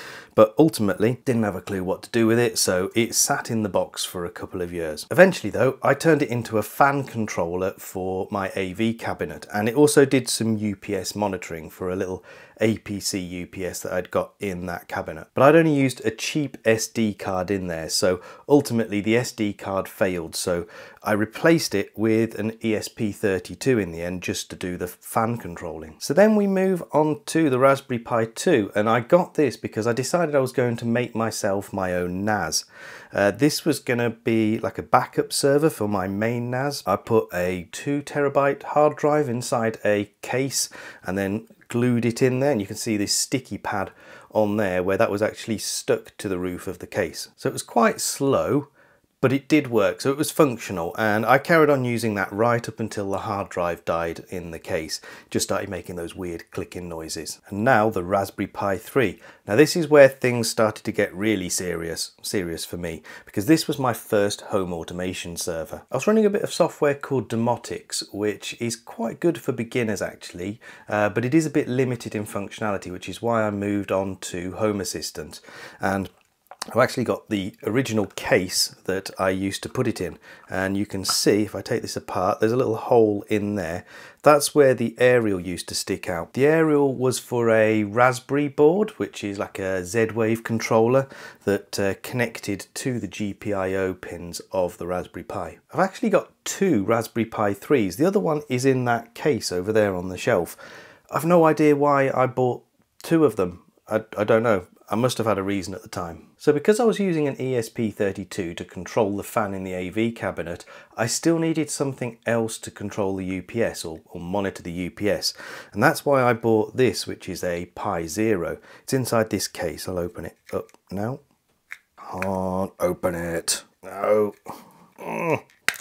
But ultimately didn't have a clue what to do with it, so it sat in the box for a couple of years. Eventually though, I turned it into a fan controller for my AV cabinet and it also did some UPS monitoring for a little APC UPS that I'd got in that cabinet. But I'd only used a cheap SD card in there, so ultimately the SD card failed, so I replaced it with an ESP32 in the end just to do the fan controlling. So then we move on to the Raspberry Pi 2, and I got this because I decided I was going to make myself my own NAS. Uh, this was going to be like a backup server for my main NAS. I put a two terabyte hard drive inside a case and then glued it in there and you can see this sticky pad on there where that was actually stuck to the roof of the case. So it was quite slow but it did work so it was functional and I carried on using that right up until the hard drive died in the case just started making those weird clicking noises. And now the Raspberry Pi 3 now this is where things started to get really serious serious for me because this was my first home automation server. I was running a bit of software called Domoticz which is quite good for beginners actually uh, but it is a bit limited in functionality which is why I moved on to Home Assistant. And I've actually got the original case that I used to put it in and you can see if I take this apart there's a little hole in there that's where the aerial used to stick out. The aerial was for a RaZberry board which is like a Z-Wave controller that uh, connected to the GPIO pins of the Raspberry Pi. I've actually got two Raspberry Pi 3s the other one is in that case over there on the shelf. I've no idea why I bought two of them I, I don't know I must have had a reason at the time. So because I was using an ESP32 to control the fan in the AV cabinet, I still needed something else to control the UPS or, or monitor the UPS. And that's why I bought this, which is a Pi Zero. It's inside this case. I'll open it up now. Can't open it. No. Mm.